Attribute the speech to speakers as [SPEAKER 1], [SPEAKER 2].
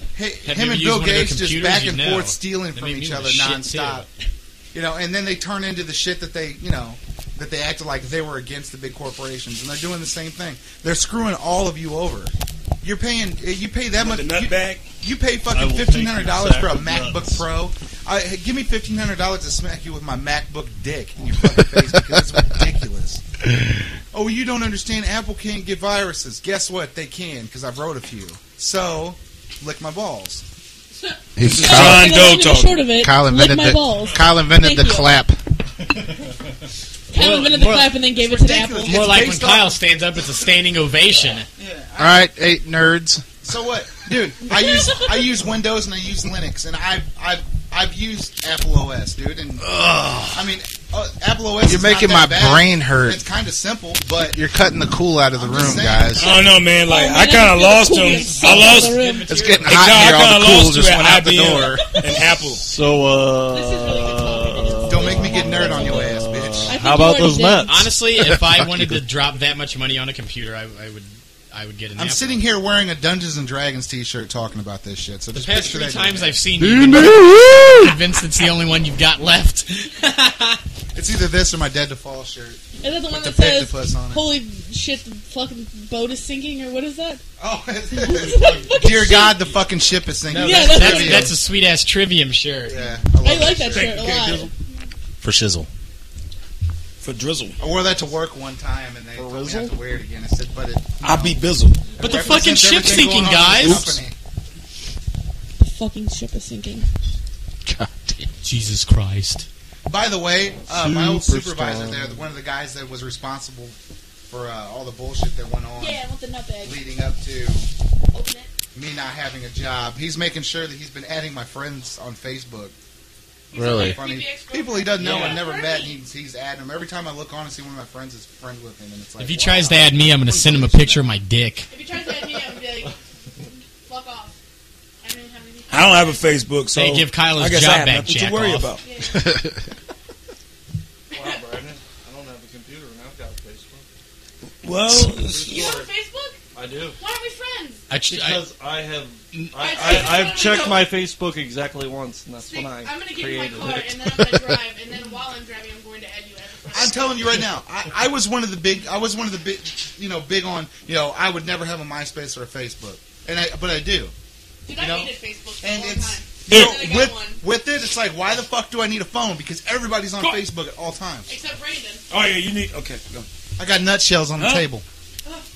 [SPEAKER 1] hi-
[SPEAKER 2] Have
[SPEAKER 1] him
[SPEAKER 2] you
[SPEAKER 1] and
[SPEAKER 2] used
[SPEAKER 1] Bill
[SPEAKER 2] one of their
[SPEAKER 1] Gates just
[SPEAKER 2] computers?
[SPEAKER 1] back
[SPEAKER 2] You
[SPEAKER 1] and
[SPEAKER 2] know.
[SPEAKER 1] forth stealing
[SPEAKER 2] They
[SPEAKER 1] from
[SPEAKER 2] make me
[SPEAKER 1] each
[SPEAKER 2] want
[SPEAKER 1] other
[SPEAKER 2] to shit,
[SPEAKER 1] nonstop. You know, and then they turn into the shit that they, you know, that they acted like they were against the big corporations, and they're doing the same thing. They're screwing all of you over. You're paying. You pay that much.
[SPEAKER 3] With the
[SPEAKER 1] you-
[SPEAKER 3] nutbag.
[SPEAKER 1] you pay
[SPEAKER 4] I will
[SPEAKER 1] fucking
[SPEAKER 4] take your
[SPEAKER 1] fifteen hundred dollars for a
[SPEAKER 4] sack
[SPEAKER 1] MacBook
[SPEAKER 4] of nuts.
[SPEAKER 1] Pro. I, hey, give me fifteen hundred dollars to smack you with my MacBook dick in your fucking face because it's ridiculous. Oh, you don't understand. Apple can't get viruses. Guess what? They can because I've wrote a few. So, lick my balls.
[SPEAKER 5] He's
[SPEAKER 6] Yeah,
[SPEAKER 5] Kyle,
[SPEAKER 6] that's the long and the short of it.
[SPEAKER 5] Kyle
[SPEAKER 6] lick
[SPEAKER 5] invented
[SPEAKER 6] my
[SPEAKER 5] the
[SPEAKER 6] balls.
[SPEAKER 5] Kyle invented
[SPEAKER 6] Thank
[SPEAKER 5] the
[SPEAKER 6] you.
[SPEAKER 5] clap.
[SPEAKER 6] Kind of invented the
[SPEAKER 2] Well,
[SPEAKER 6] clap and then gave it to the apple.
[SPEAKER 1] ridiculous.
[SPEAKER 2] More
[SPEAKER 1] It's
[SPEAKER 2] like when
[SPEAKER 1] based
[SPEAKER 2] Kyle
[SPEAKER 1] off-
[SPEAKER 2] stands up, it's a standing ovation.
[SPEAKER 5] All right, eight nerds.
[SPEAKER 1] So what, dude? I use I use Windows and I use Linux and I've I've I've used Apple OS, dude. And I mean, uh, Apple OS.
[SPEAKER 5] You're
[SPEAKER 1] is not
[SPEAKER 5] making
[SPEAKER 1] that
[SPEAKER 5] my
[SPEAKER 1] bad.
[SPEAKER 5] brain hurt.
[SPEAKER 1] It's kind of simple, but
[SPEAKER 5] You're cutting the cool out of the
[SPEAKER 1] I'm just
[SPEAKER 5] room,
[SPEAKER 1] saying.
[SPEAKER 5] guys.
[SPEAKER 3] I don't know, man. Like
[SPEAKER 6] Oh, man,
[SPEAKER 3] I kind
[SPEAKER 6] feel
[SPEAKER 3] of
[SPEAKER 6] the
[SPEAKER 3] lost
[SPEAKER 6] cool
[SPEAKER 3] him.
[SPEAKER 6] being
[SPEAKER 3] I
[SPEAKER 6] sucked out of
[SPEAKER 3] lost.
[SPEAKER 6] the room.
[SPEAKER 5] It's getting
[SPEAKER 3] Hey,
[SPEAKER 5] hot
[SPEAKER 3] John,
[SPEAKER 5] in here.
[SPEAKER 3] I
[SPEAKER 5] All
[SPEAKER 3] kinda
[SPEAKER 5] the cool
[SPEAKER 3] lost
[SPEAKER 5] just
[SPEAKER 3] you at
[SPEAKER 5] went out the
[SPEAKER 3] IBM.
[SPEAKER 5] door.
[SPEAKER 3] And Apple.
[SPEAKER 4] So,
[SPEAKER 6] This is really good
[SPEAKER 4] uh,
[SPEAKER 6] talking. It's
[SPEAKER 1] don't make me get nerd on your ass, bitch.
[SPEAKER 6] I think
[SPEAKER 4] how
[SPEAKER 6] you
[SPEAKER 4] about
[SPEAKER 6] already
[SPEAKER 4] those
[SPEAKER 6] did.
[SPEAKER 4] nuts?
[SPEAKER 2] Honestly, if I wanted to drop that much money on a computer, I, I would I would get an
[SPEAKER 1] I'm
[SPEAKER 2] Apple.
[SPEAKER 1] sitting here wearing a Dungeons and Dragons T-shirt talking about this shit. So
[SPEAKER 2] The
[SPEAKER 1] just
[SPEAKER 2] past
[SPEAKER 1] picture
[SPEAKER 2] three
[SPEAKER 1] that.
[SPEAKER 2] times I've seen you, I'm convinced it's the only one you've got left.
[SPEAKER 1] It's either this or my Dead to Fall shirt.
[SPEAKER 6] Is that the one
[SPEAKER 1] With
[SPEAKER 6] that
[SPEAKER 1] the pig to
[SPEAKER 6] says,
[SPEAKER 1] puss on it.
[SPEAKER 6] holy shit, the fucking boat is sinking, or what is that?
[SPEAKER 1] Oh, it's-
[SPEAKER 6] Is that fucking
[SPEAKER 1] dear
[SPEAKER 6] shit?
[SPEAKER 1] God, the fucking ship is sinking.
[SPEAKER 6] No, Yeah, that's-
[SPEAKER 2] That's,
[SPEAKER 6] Yeah.
[SPEAKER 2] that's a sweet ass Trivium shirt.
[SPEAKER 1] yeah, love
[SPEAKER 6] I like that shirt a
[SPEAKER 1] Okay,
[SPEAKER 6] lot.
[SPEAKER 1] Dizzle.
[SPEAKER 5] For shizzle.
[SPEAKER 3] For drizzle.
[SPEAKER 1] I wore that to work one time, and they told me not to wear it again. I said, but it.
[SPEAKER 3] I'll be bizzle.
[SPEAKER 2] But the
[SPEAKER 1] represents
[SPEAKER 2] fucking ship's
[SPEAKER 1] everything
[SPEAKER 2] sinking,
[SPEAKER 1] going on in the
[SPEAKER 2] guys.
[SPEAKER 1] company.
[SPEAKER 6] The fucking ship is sinking.
[SPEAKER 2] Jesus Christ.
[SPEAKER 1] By the way, uh, my old
[SPEAKER 4] Superstar.
[SPEAKER 1] supervisor there, one of the guys that was responsible for uh, all the bullshit that went on
[SPEAKER 6] Yeah, I want the nutbag.
[SPEAKER 1] leading up to
[SPEAKER 6] Open it.
[SPEAKER 1] me not having a job, he's making sure that he's been adding my friends on Facebook.
[SPEAKER 5] Really?
[SPEAKER 1] Funny
[SPEAKER 6] Creepy ex-girlfriend.
[SPEAKER 1] people he doesn't know
[SPEAKER 2] Yeah.
[SPEAKER 1] and never met, and he's, he's adding them. Every time I look on and see one of my friends is friend with him, and it's like
[SPEAKER 2] If he
[SPEAKER 1] wow.
[SPEAKER 2] tries to add me, I'm going to send him a picture of my dick.
[SPEAKER 6] If you try to add me, I would be like, fuck off. I don't have anything.
[SPEAKER 3] I don't have a Facebook, so
[SPEAKER 2] Hey, give Kyle his
[SPEAKER 3] I guess
[SPEAKER 2] job
[SPEAKER 3] I have
[SPEAKER 2] back,
[SPEAKER 3] nothing
[SPEAKER 2] jack
[SPEAKER 3] to worry
[SPEAKER 2] off.
[SPEAKER 3] about.
[SPEAKER 4] Wow, Brandon, I don't have a computer and I've got Facebook.
[SPEAKER 3] Well,
[SPEAKER 6] You have Facebook?
[SPEAKER 4] I do.
[SPEAKER 6] Why aren't we friends?
[SPEAKER 2] I, ch- I,
[SPEAKER 4] Because I, have,
[SPEAKER 6] I-
[SPEAKER 4] I,
[SPEAKER 6] I-
[SPEAKER 4] I,
[SPEAKER 6] I've
[SPEAKER 4] I've checked my Facebook exactly once, and that's
[SPEAKER 6] Speak-
[SPEAKER 4] when I
[SPEAKER 6] I'm going to give you my
[SPEAKER 4] created
[SPEAKER 6] card,
[SPEAKER 4] it.
[SPEAKER 6] and then I'm going to drive, and then while I'm driving, I'm going to add you as a friend.
[SPEAKER 1] I'm telling you right now, I, I was one of the big. I was one of the big, you know, big on. You know, I would never have a MySpace or a Facebook, and I but I do.
[SPEAKER 6] Dude,
[SPEAKER 1] you know,
[SPEAKER 6] I hated Facebook for
[SPEAKER 1] and
[SPEAKER 6] a long
[SPEAKER 1] it's-
[SPEAKER 6] time.
[SPEAKER 1] You
[SPEAKER 6] And
[SPEAKER 1] know,
[SPEAKER 6] then I got
[SPEAKER 1] with
[SPEAKER 6] one,
[SPEAKER 1] with it, it's like why the fuck do I need a phone? Because everybody's on Facebook at all times.
[SPEAKER 6] except Brandon.
[SPEAKER 3] oh yeah, you need. Okay, go.
[SPEAKER 1] I got nutshells on the
[SPEAKER 3] Huh?
[SPEAKER 1] table.